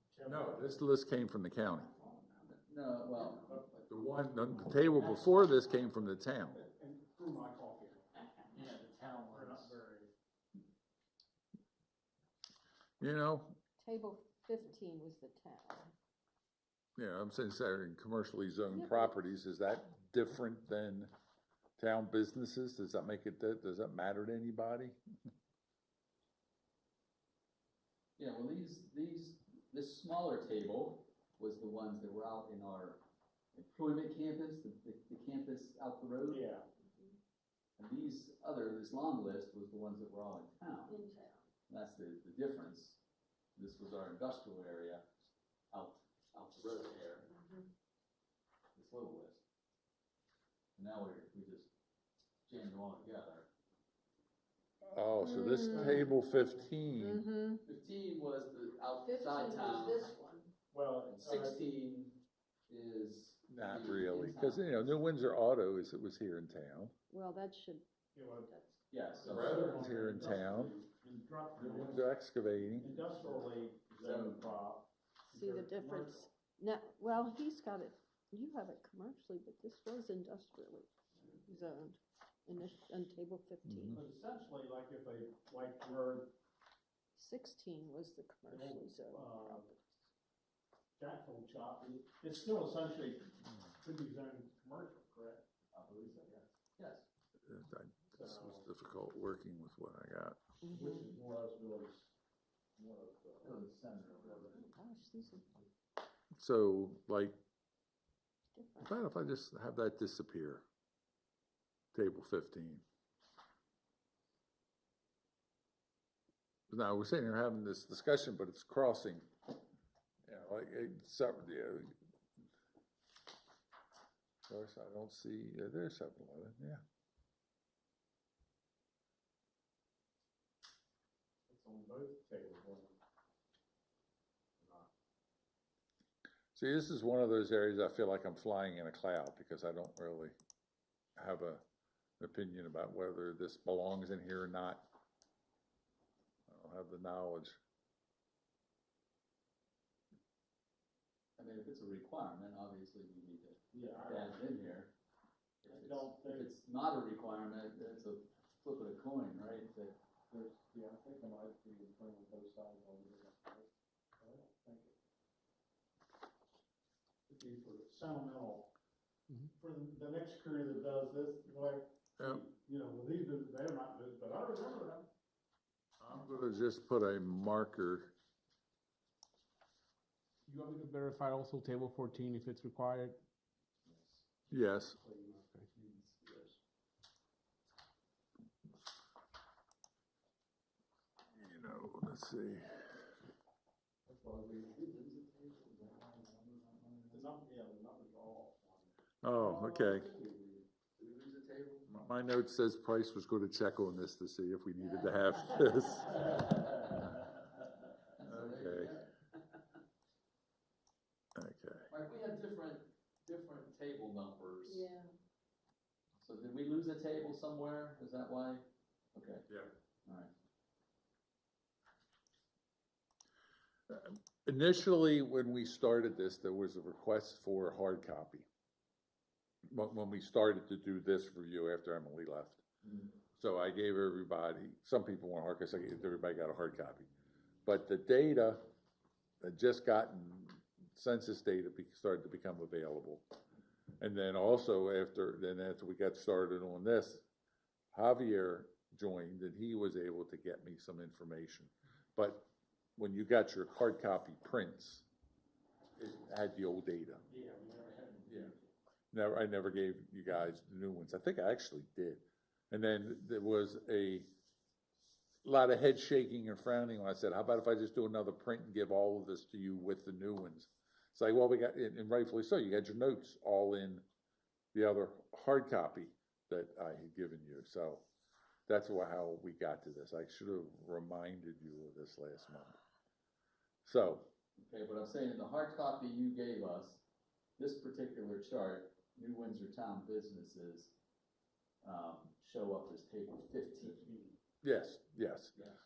No, this list came from the county. No, well, The one, the the table before this came from the town. and through my coffee. yeah, the town We're not very. You know, Table fifteen was the town. yeah, I'm saying, sorry, in commercially Yeah. zoned properties, is that different than town businesses? Does that make it, that- does that matter to anybody? Yeah, well, these, these, this smaller table was the ones that were out in our employment campus, the, the, the campus out the road. Yeah, And these other, this long list was the ones that were all in town. In town. That's the, the difference. This was our industrial area out, out the road there, this little list. And now we're, we just jammed them all together. Oh, so this Mm. table fifteen, Mm-hmm. Fifteen was the outside Fifteen town. was this one. well, And all right. sixteen is. Mm. not the really, in-town. cause you know, New Windsor Auto is, it was here in town. Well, that should, Yeah, well, that's, Yeah, so. Rather- It's here in town. New Windsor Industrially, Excavating, industrially zoned prop. see the compared to difference. commercial. Now, well, he's got it, you have it commercially, but this was industrially zoned in this, on table Mhm. fifteen. But essentially, like if a, like where Sixteen was the commercially zoned uh, property. Jackson shop, it- it's still essentially could be zoned commercial, correct? I believe so, yes. Yes. Uh, I- this was So, difficult working with what I got. which Mhm. is more or less really, s- more of It the. was the center of it. Gosh, these are So like, different. How about if I just have that disappear? Table fifteen. Now, we're sitting here having this discussion, but it's crossing. Yeah, like, it's, up- yeah. Of course, I don't see, yeah, there's seven eleven, yeah. It's on both tables, wasn't it? See, this is one of those areas I feel like I'm flying in a cloud because I don't really have a, an opinion about whether this belongs in here or not. I don't have the knowledge. I mean, if it's a requirement, obviously we need to Yeah, I- add it in here. If I it's- don't If think- it's not a requirement, then it's a flip of a coin, right? That- There's, yeah, I think I might be playing with both sides on the other side. I don't think it. It'd be for sentimental, for the, the next crew that does this, like, Yep. you know, well, these, are- they're not good, but I remember them. I'm gonna just put a marker, You want me to verify also table fourteen if it's required? yes, Please, please, yes. you know, let's see. That's why we. The number, yeah, the numbers are all on there. Oh, okay. Did we lose a table? My note says Price was gonna check on this to see if we needed to have this. So there you Okay. go. Okay, Like, we had different, different table numbers. So did we lose a table somewhere? Is that why? Okay. Yeah. All right. initially, when we started this, there was a request for a hard copy. When, when we started to do this review after Emily left. Mm. So I gave everybody, some people want hard, cause I gave, everybody got a hard copy. But the data had just gotten, census data be- started to become available. And then also after, then after we got started on this, Javier joined and he was able to get me some information. But when you got your hard copy prints, it had the old data. Yeah, we never had. them. Yeah. Never, I never gave you guys the new ones. I think I actually did. And then there was a lot of head shaking and frowning when I said, how about if I just do another print and give all of this to you with the new ones? It's like, well, we got, and and rightfully so, you got your notes all in the other hard copy that I had given you. So that's why, how we got to this. I should have reminded you of this last month. So, Okay, but I'm saying in the hard copy you gave us, this particular chart, New Windsor Town businesses, um, show up as table fifteen. Fifteen. yes, yes. Yeah.